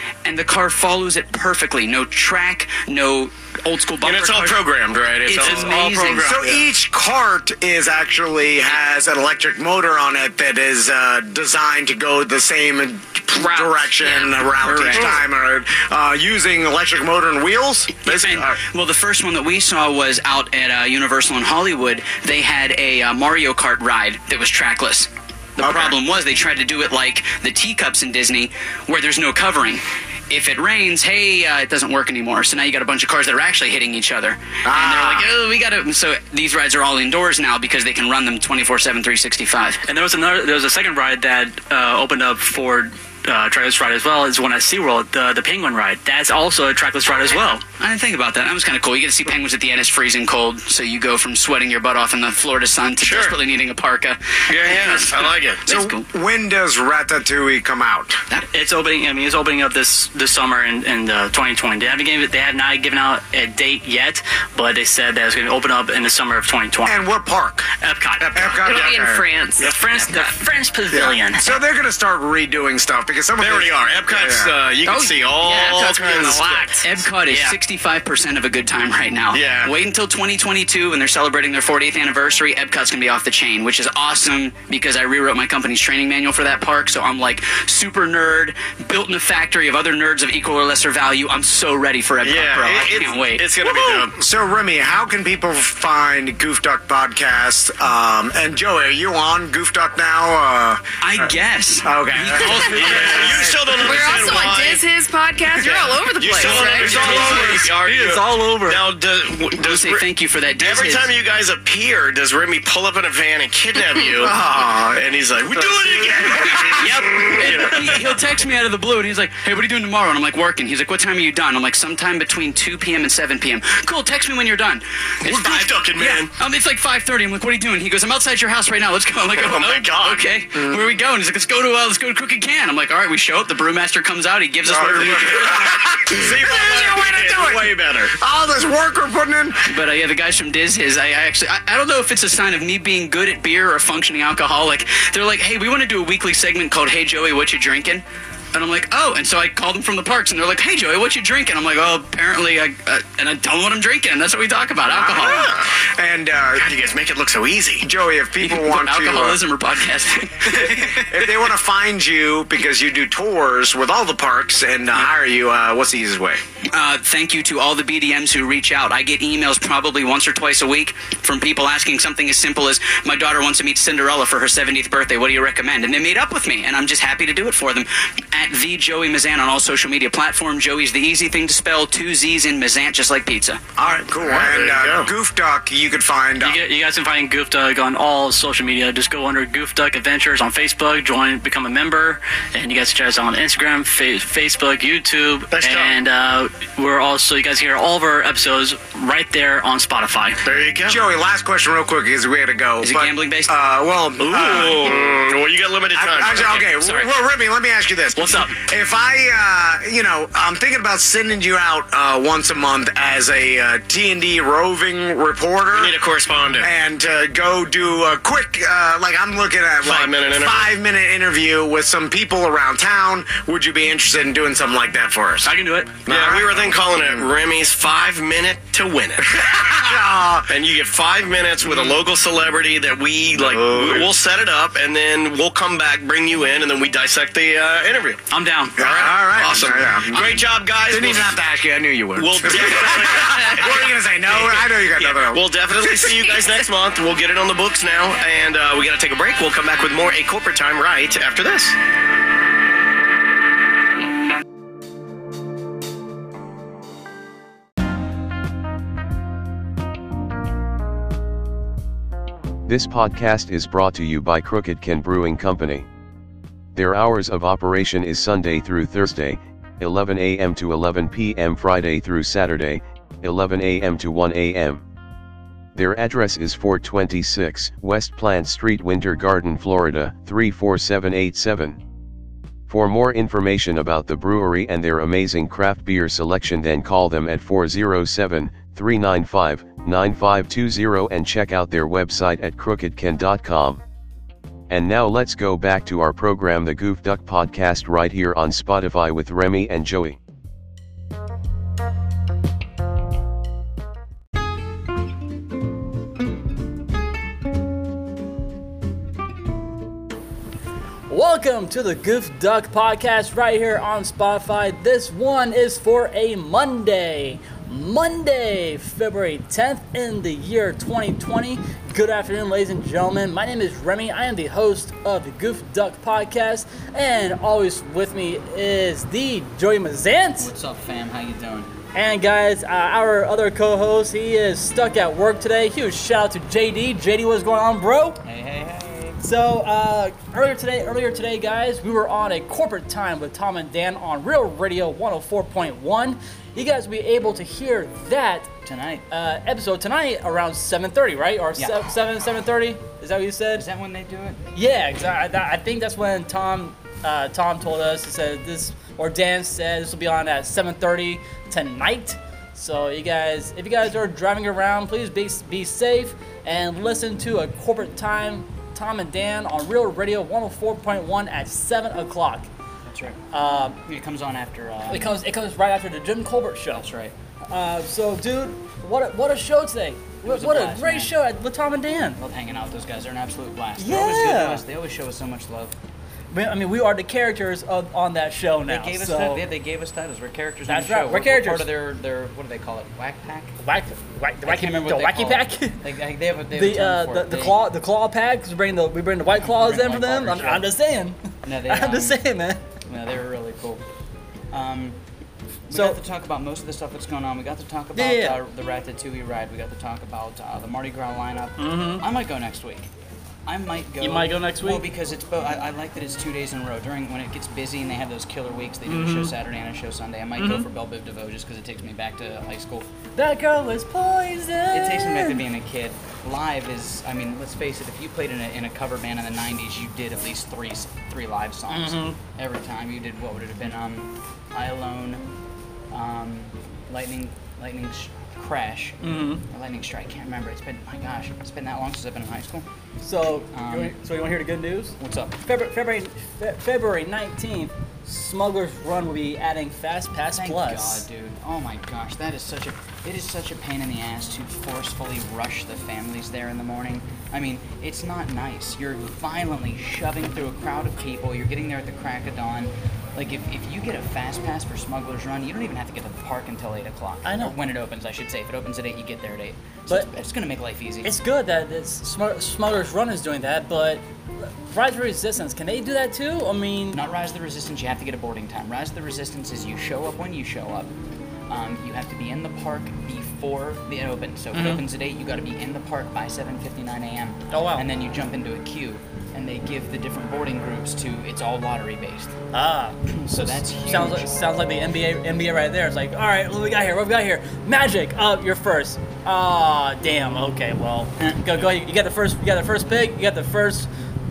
and the car follows it perfectly. No track, no old school bumper. And it's all cars. programmed, right? It's amazing. So each cart is actually has an electric motor on it that is uh, designed to go the same Route, direction yeah. around each Correct. time, or uh, using electric motor and wheels. Basically, And- uh, well, the first one that we saw was out at uh, Universal in Hollywood. They had a uh, Mario Kart ride that was trackless. The Okay. problem was they tried to do it like the teacups in Disney, where there's no covering. If it rains, hey, uh, it doesn't work anymore. So now you got a bunch of cars that are actually hitting each other, Ah. and they're like, oh, we got to. So these rides are all indoors now because they can run them 24/7, 365. And there was another, there was a second ride that uh, opened up for uh, trackless ride as well. Is one at SeaWorld, the the penguin ride. That's also a trackless ride as well. I didn't think about that. That was kind of cool. You get to see penguins at the end. It's freezing cold, so you go from sweating your butt off in the Florida sun to desperately needing a parka. Yeah, yeah. I like it. That's so cool. when does Ratatouille come out? It's opening. I mean, it's opening up this this summer in, in uh, 2020. They haven't given, they have not given out a date yet, but they said that it's going to open up in the summer of 2020. And what park? Epcot. Epcot. It'll be in Okay. France. The French, the French Pavilion. So they're gonna start redoing stuff because some of They these- already are. Epcot's, Yeah. uh, you can Oh, see all yeah, Epcot's gonna kinds be of on the stuff. lot. Epcot is Yeah. 65% of a good time right now. Yeah. Wait until 2022 when they're celebrating their 40th anniversary. Epcot's going to be off the chain, which is awesome because I rewrote my company's training manual for that park. So I'm like super nerd, built in a factory of other nerds of equal or lesser value. I'm so ready for Epcot, Yeah, bro. I it- can't it's, wait. It's gonna be dope. So Remy, how can people find Goof Duck podcast? Um, and Joey, are you on Goof Duck now? Uh, I guess. okay. Yeah, You still don't We're understand also on why. Diz His podcast. You're all over the You place. still don't right? understand why we are It's you. all over. Now, do, w- I does say Ri- thank you for that. Diz every his. time you guys appear, does Remy pull up in a van and kidnap you? Aw. and he's like, "We do it again." Yep. And he, he'll text me out of the blue and he's like, Hey, what are you doing tomorrow? And I'm like, Working. He's like, What time are you done? I'm like, Sometime between 2 p.m. and 7 p.m. Cool, text me when you're done. It's We're five- goof-ducking, man. Yeah. Um, it's like 5.30. I'm like, What are you doing? He goes, I'm outside your house right now. Let's go. I'm like, Oh my God. Mm. Okay. Where are we going? He's like, Let's go to, uh, let's go to Crooked Can. I'm like, All right, we show up. The brewmaster comes out. He gives us whatever we See, There's your way to do it. Way better. All Oh, this work we're putting in. But uh, yeah, the guys from Diz His, I, I actually, I, I don't know if it's a sign of me being good at beer or a functioning alcoholic. They're like, hey, we want to do a weekly segment called Hey Joey, what you drinking? And I'm like, oh, and so I called them from the parks, and they're like, hey Joey, what you drinking? I'm like, oh, apparently, I, uh, and I tell them what I'm drinking, and that's what we talk about, alcohol. And uh, How do you guys make it look so easy? Joey, if people want to, uh, alcoholism or podcasting. if they want to find you because you do tours with all the parks and uh, hire you, uh, what's the easiest way? uh, thank you to all the BDMs who reach out. I get emails probably once or twice a week from people asking something as simple as, "My daughter wants to meet Cinderella for her 70th birthday. What do you recommend?" And they made up with me, and I'm just happy to do it for them. At the Joey Mazan on all social media platforms. Joey's the easy thing to spell. Two Z's in Mazan, just like pizza. All right, cool. there and you uh, go. Goof Duck, you could find. uh, You, get, you guys can find Goof Duck on all social media. Just go under Goof Duck Adventures on Facebook, join, become a member, and you guys can check us out on Instagram, fa- Facebook, YouTube, Nice job. and uh, we're also you guys hear all of our episodes right there on Spotify. There you go. Joey, last question, real quick, because we had to go. Is it gambling based? Uh, well, Ooh. uh, Mm, well, you got limited time. I- I- okay, sorry. well, Remy, let me ask you this. What's up? If I, uh, you know, I'm thinking about sending you out uh, once a month as a uh, T&D roving reporter. We need a correspondent. and uh, go do a quick uh, like I'm looking at like Five-minute interview. five minute interview with some people around town. Would you be interested in doing something like that for us? I can do it. Yeah, we were then calling it Mm. Remy's five minute to win it. Uh, and you get five minutes with a local celebrity that we like. Mm. Oh, we- yeah. We'll set it up, and then we'll come back, bring you in, and then we dissect the uh, interview. I'm down. all right, Oh. all right. Awesome. Yeah. Great job, guys. Mm. Didn't We'll, even have to ask you. I knew you would. we'll definitely. what are you gonna say? No, I know you got nothing else. We'll definitely see you guys next month. We'll get it on the books now, and uh, we got to take a break. We'll come back with more a corporate time right after this. This podcast is brought to you by Crooked Can Brewing Company. Their hours of operation is Sunday through Thursday, 11 a.m. to 11 p.m. Friday through Saturday, 11 a.m. to 1 a.m. Their address is 426 West Plant Street, Winter Garden, Florida, 34787. For more information about the brewery and their amazing craft beer selection, then call them at 407 395 9520 and check out their website at crookedken.com. And now let's go back to our program, the Goof Duck Podcast, right here on Spotify with Remy and Joey. Welcome to the Goof Duck Podcast right here on Spotify. This one is for a Monday. Monday, February 10th in the year 2020. Good afternoon, ladies and gentlemen. My name is Remy. I am the host of the Goof Duck Podcast, and always with me is the Joey Mazant. What's up, fam? How you doing? And guys, uh, our other co-host, he is stuck at work today. Huge shout out to JD. JD, what's going on, bro? Hey, hey, hey. So uh, earlier today, earlier today, guys, we were on a corporate time with Tom and Dan on Real Radio 104.1. You guys will be able to hear that Tonight. uh, episode tonight around 7:30, right? Or Yeah. se- seven 7:30? Is that what you said? that when they do it? Yeah, exactly. I think that's when Tom uh, Tom told us. He said this, or Dan said this will be on at 7:30 tonight. So you guys, if you guys are driving around, please be be safe and listen to a corporate time. Tom and Dan on Real Radio 104.1 at 7 o'clock. That's right. Uh, it comes on after. Uh, It comes it comes right after the Jim Colbert show. right. Uh, so, dude, what a, what a show today! What, was a what a blast, great man. show at- with Tom and Dan. Love hanging out with those guys. They're an absolute blast. They're always good to Yeah. us. They always show us so much love. We- I mean, we are the characters of, on that show now. They gave us so. that. Yeah, they gave us titles. We're characters. That's on the right, Show. we're Part characters. of their their what do they call it? Whack pack. Whack, whack, the I wacky, can't remember the what they wacky call pack. It. They, they have a, they have a The, term uh, for the it. the They- claw the claw pack. 'cause we bring the we bring the white claws bring in for white them. claws, I'm, I'm yeah. just saying. No, they, I'm just um, saying, man. They, No, they were really cool. Um, we So- got to talk about most of the stuff that's going on. We got to talk about Yeah, yeah, yeah. Uh, the Ratatouille ride. We got to talk about uh, the Mardi Gras lineup. I might go next week. I might go. Mm-hmm. You might go next Well, week? because it's both. I, I like that it's two days in a row. During when it gets busy and they have those killer weeks, they do a Mm-hmm. show Saturday and a show Sunday. I might go for Belle Biv DeVoe just because it takes me back to high school. That girl was poison. It takes me back to being a kid. Live is, I mean, let's face it. If you played in a, in a cover band in the '90s, you did at least three s- three live songs every time. You did what would it have been? Um, I Alone, um, Lightning Lightning sh- Crash, or Lightning Strike. Can't remember. It's been my gosh, it's been that long since I've been in high school. So, Um, you want, so you want to hear the good news? What's up? February February Fe- February 19th, Smuggler's Run will be adding Fast Pass Thank Plus. God, dude. Oh my gosh, that is such a it is such a pain in the ass to forcefully rush the families there in the morning. I mean, it's not nice. You're violently shoving through a crowd of people. You're getting there at the crack of dawn. Like if, if you get a fast pass for Smuggler's Run, you don't even have to get to the park until eight o'clock. I know. Or when it opens, I should say. If it opens at eight, you get there at eight. So But- it's, it's gonna make life easy. It's good that it's Smug- Smuggler's Run is doing that, but Rise of Resistance, can they do that too? I mean, Not Rise of the Resistance, you have to get a boarding time. Rise of the Resistance is you show up when you show up. Um, you have to be in the park before it opens. So if it opens at 8, you got to be in the park by 7.59 a.m. Mm-hmm. Oh, wow. And then you jump into a queue, and they give the different boarding groups to, it's all lottery-based. ah, So that's huge. sounds like, sounds like the NBA NBA right there. It's like, all right, what we got here? What we got here? Magic, uh, you're first. Ah, damn. Okay, well, go go. You got the first. You got the first pick. You got the first.